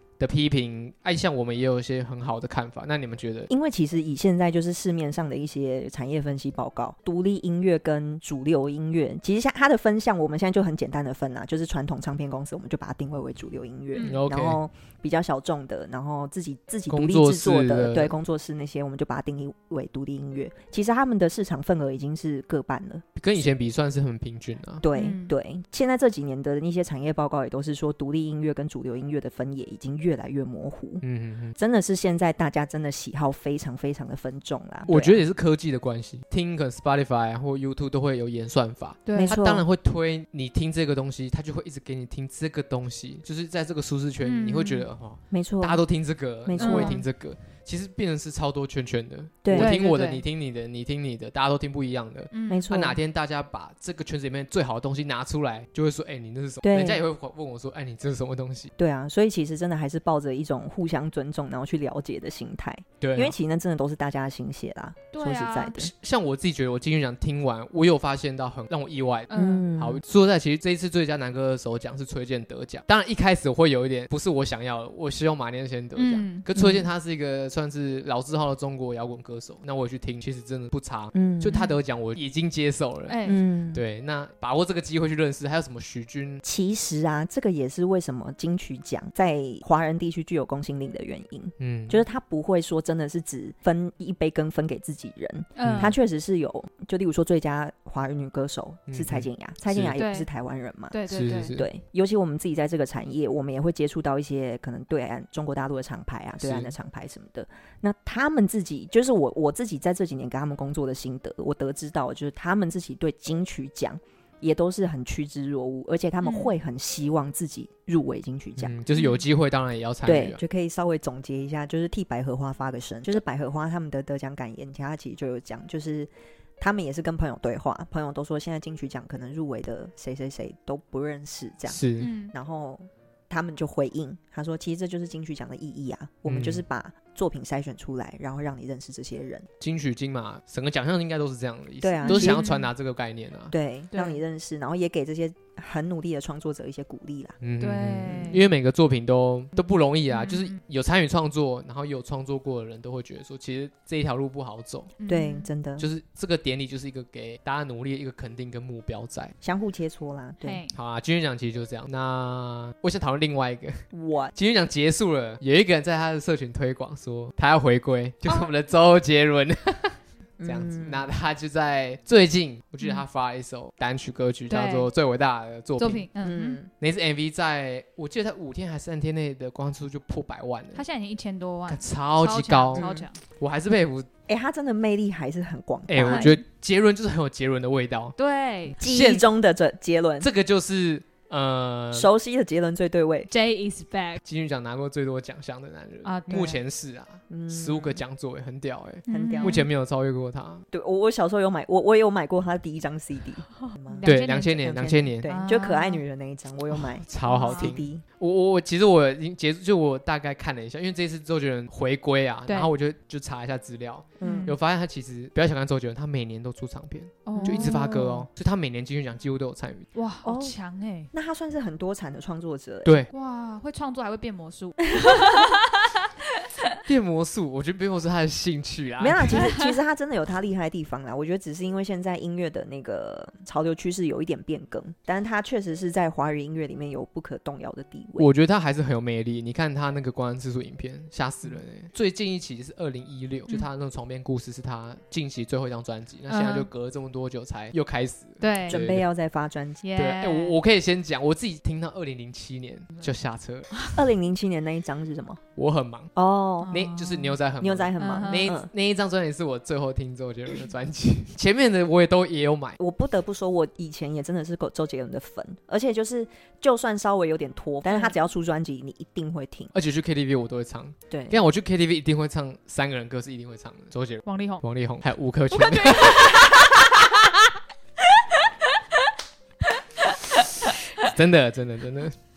的批评，哎，像我们也有一些很好的看法。那你们觉得？因为其实以现在就是市面上的一些产业分析报告，独立音乐跟主流音乐，其实像它的分项，我们现在就很简单的分啦、就是传统唱片公司，我们就把它定位为主流音乐，嗯，OK，然后比较小众的，然后自己自己独立工作制作室的的，对工作室那些，我们就把它定义为独立音乐。其实他们的市场份额已经是各半了。跟以前比算是很平均啊。对、嗯对，现在这几年的一些产业报告也都是说，独立音乐跟主流音乐的分野已经越来越模糊。嗯嗯嗯，真的是现在大家真的喜好非常非常的分众啦。我觉得得也是科技的关系，听可能 Spotify 啊或 YouTube 都会有演算法，对没它错当然会推你听这个东西，它就会一直给你听这个东西，就是在这个舒适圈，嗯你会觉得哦，没错大，家都听这个，没你不会错听这个，其实变成是超多圈圈的，对我听我的，对对对你听你的，你听你的，大家都听不一样的。嗯没那、错，哪天大家把这个圈子里面最好的东西拿出来，就会说：“哎、你那是什么？”对人家也会问我说：“哎、你这是什么东西对啊，所以其实真的还是抱着一种互相尊重，然后去了解的心态，？”对啊、因为其实那真的都是大家的心血啦。对啊说实在的，像我自己觉得，我金曲奖听完，我有发现到很让我意外。嗯，好，说实在，其实这一次最佳男歌手奖是崔健得奖。当然，一开始我会有一点不是我想要的，我希望马念先得奖。嗯可崔健他是一个算是老字号的中国摇滚歌手，那我也去听，其实真的不差。嗯就他得奖，我已经接受了。哎，嗯，对，那把握这个机会去认识，还有什么许君？其实啊，这个也是为什么金曲奖在华人地区具有公信力的原因。嗯，就是他不会说真的是只分一杯羹分给自己人，嗯他确实是有，就例如说最佳华人女歌手是蔡嗯健雅，蔡健雅也不是对台湾人嘛，对对是是对，是，对，尤其我们自己在这个产业，我们也会接触到一些可能对岸中国大陆的厂牌啊，对岸是的厂牌什么的。那他们自己，就是我我自己在这几年跟他们工作的心得，我得知到就是他们自己对金曲奖也都是很趋之若鹜，而且他们嗯会很希望自己入围金曲奖。嗯，就是有机会当然也要参与对，啊。就可以稍微总结一下，就是替百合花发个声。就是百合花他们的得奖感言，其实他其实就有讲，就是他们也是跟朋友对话，朋友都说现在金曲奖可能入围的谁谁谁都不认识，这样。是，嗯然后他们就回应他说：“其实这就是金曲奖的意义啊，我们嗯就是把作品筛选出来，然后让你认识这些人，金曲金马整个奖项应该都是这样的意思，对啊都是其实想要传达这个概念啊。对，对让你认识，然后也给这些很努力的创作者一些鼓励啦。嗯，嗯，嗯对，因为每个作品都都不容易啊，嗯就是有参与创作，然后有创作过的人都会觉得说，其实这一条路不好走，嗯对，真的就是这个典礼就是一个给大家努力的一个肯定跟目标在。相互切磋啦。对，嘿好啊，金曲奖其实就是这样。那我想讨论另外一个， 我金曲奖结束了，有一个人在他的社群推广说他要回归，就是我们的周杰伦。嗯这样子，嗯那他就在最近，我记得他发了一首单曲歌曲，对叫做《最伟大的作品》。作品，嗯，嗯嗯，那支 MV 在我记得在五天还是三天内的光出就破百万他了，现在已经一千多看万，超级强高，超强，我还是佩服。哎，他真的魅力还是很广哎、大我。觉得杰伦就是很有杰伦的味道，对 记现忆中的这杰伦，这个就是呃，熟悉的杰伦最对位。 ，J is back 金曲奖拿过最多奖项的男人啊对目前是啊，嗯十五个奖座也很屌哎、很屌嗯目前没有超越过他。对我我小时候有买，我我有买过他的第一张 CD，吗对，两2000千年年，两千2000年，对嗯啊，就可爱女人那一张，我有买超好听。 CD。我我我其实我已经结束，就我大概看了一下，因为这次周杰伦回归啊，对然后我就就查一下资料，嗯有发现他其实不要小看周杰伦，他每年都出唱片。就一直发歌哦，所以他每年金曲奖几乎都有参与。嗯哇，好哦强哎，那他算是很多产的创作者欸，对，哇，会创作还会变魔术，变魔术，我觉得变魔术他的兴趣啊，没有啦，其实其实他真的有他厉害的地方啦。我觉得只是因为现在音乐的那个潮流趋势有一点变更，但是他确实是在华语音乐里面有不可动摇的地位。我觉得他还是很有魅力。你看他那个观看次数影片，吓死人哎、最近一期是二零一六，嗯就他那种床边故事是他近期最后一张专辑，那现在就隔了这么多久才又开始。对，准备要再发专辑，耶，对，哎、我我可以先讲，我自己听到二零零七年嗯就下车了，二零零七年那一张是什么？我很忙，哦，哦那就是牛仔很忙牛仔很嗯忙那一、嗯那一张专辑是我最后听周杰伦的专辑，前面的我也都也有买，我不得不说，我以前也真的是周周杰伦的粉，而且就是就算稍微有点拖，但嗯是他只要出专辑，你一定会听。而且去 KTV 我都会唱。对这，样我去 KTV 一定会唱三个人歌是一定会唱的，周杰伦、王力宏，王力宏还有吴克群。真的，真的， 真的，